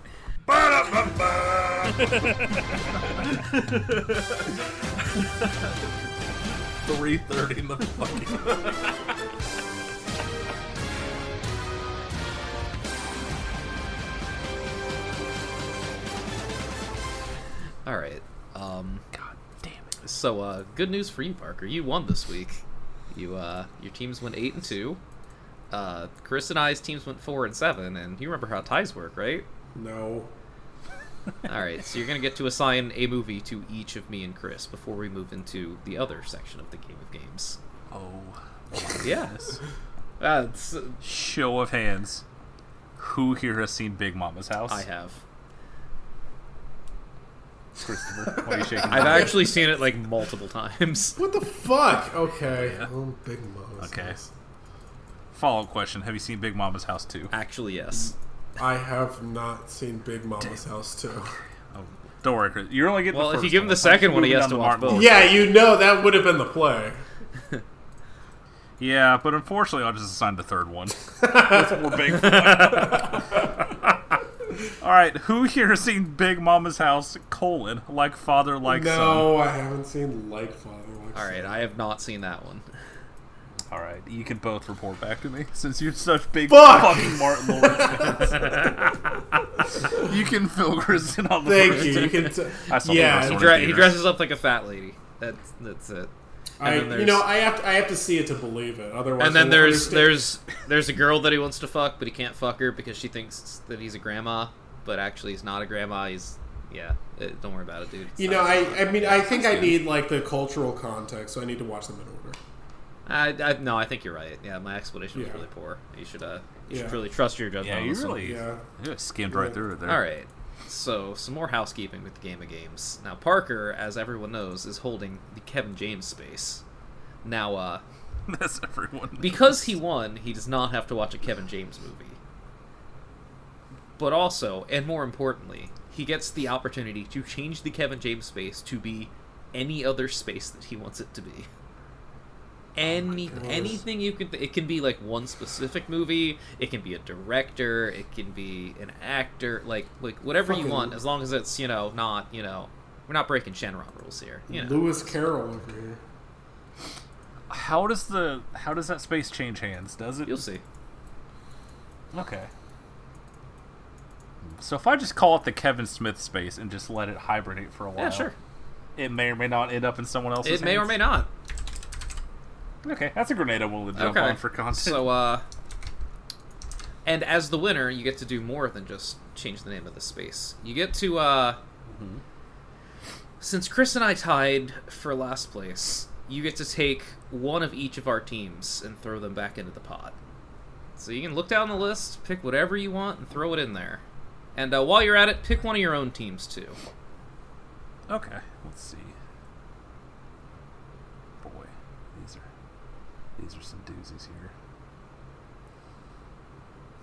Three thirty in the fucking. All right. Um, God damn it. So, uh, good news for you, Parker. You won this week. You uh, your teams went eight and two. Uh, Chris and I's teams went four and seven, and you remember how ties work, right? No. All right. So you're gonna get to assign a movie to each of me and Chris before we move into the other section of the game of games. Oh. Yes. Uh, it's- Show of hands. Who here has seen Big Mama's house? I have. Christopher. Why are you shaking? I've actually seen it like multiple times. What the fuck? Okay. Oh, big Mama's Okay. house. Follow up question: Have you seen Big Mama's house too? Actually, yes. I have not seen Big Mama's House too. Oh, don't worry, Chris. You're only getting. Well, the if first you give him one. the I'm just second one, he moving has on to to watch Martin. both. Yeah, you know that would have been the play. Yeah, but unfortunately, I just assigned the third one. We're big. All right, who here has seen Big Mama's house? Colon, like father, like son. no, I haven't seen Like Father. Like All right, I have not seen that one. All right, you can both report back to me since you're such big Fuck! fucking Martin Lawrence fans. you can fill Chris in on the Thank first you. two. You can. T- I saw the yeah, first He, one. dre- he theaters. dresses up like a fat lady. That's that's it. And I, then there's, you know, I have to. I have to see it to believe it. Otherwise, and then I won't there's understand. there's there's a girl that he wants to fuck, but he can't fuck her because she thinks that he's a grandma, but actually he's not a grandma. He's yeah. It, don't worry about it, dude. It's You know, not- I. I mean, I think I good. need like the cultural context, so I need to watch them in order. I, I, no, I think you're right. Yeah, my explanation was Yeah. really poor. You should uh, you should Yeah. really trust your judgment. Yeah, on you this one. really Yeah. you skimmed right through it there. All right. So, some more housekeeping with the Game of Games. Now, Parker, as everyone knows, is holding the Kevin James space. Now, uh, that's everyone. because he won, he does not have to watch a Kevin James movie. But also, and more importantly, he gets the opportunity to change the Kevin James space to be any other space that he wants it to be. Any Oh goodness. anything you could, it can be like one specific movie. It can be a director. It can be an actor. Like like whatever you Fucking- want, as long as it's you know not you know we're not breaking Shenron rules here. You know. Lewis Carroll over here. How does the how does that space change hands? Does it? You'll see. Okay. So if I just call it the Kevin Smith space and just let it hibernate for a while, Yeah, sure. it may or may not end up in someone else's. It may or hands? may not. Okay, that's a grenade I'm willing to jump on for content. So, uh, and as the winner, you get to do more than just change the name of the space. You get to, uh, Mm-hmm. since Chris and I tied for last place, you get to take one of each of our teams and throw them back into the pot. So you can look down the list, pick whatever you want, and throw it in there. And uh, while you're at it, pick one of your own teams too. okay, let's see. Boy, these are these are some doozies here.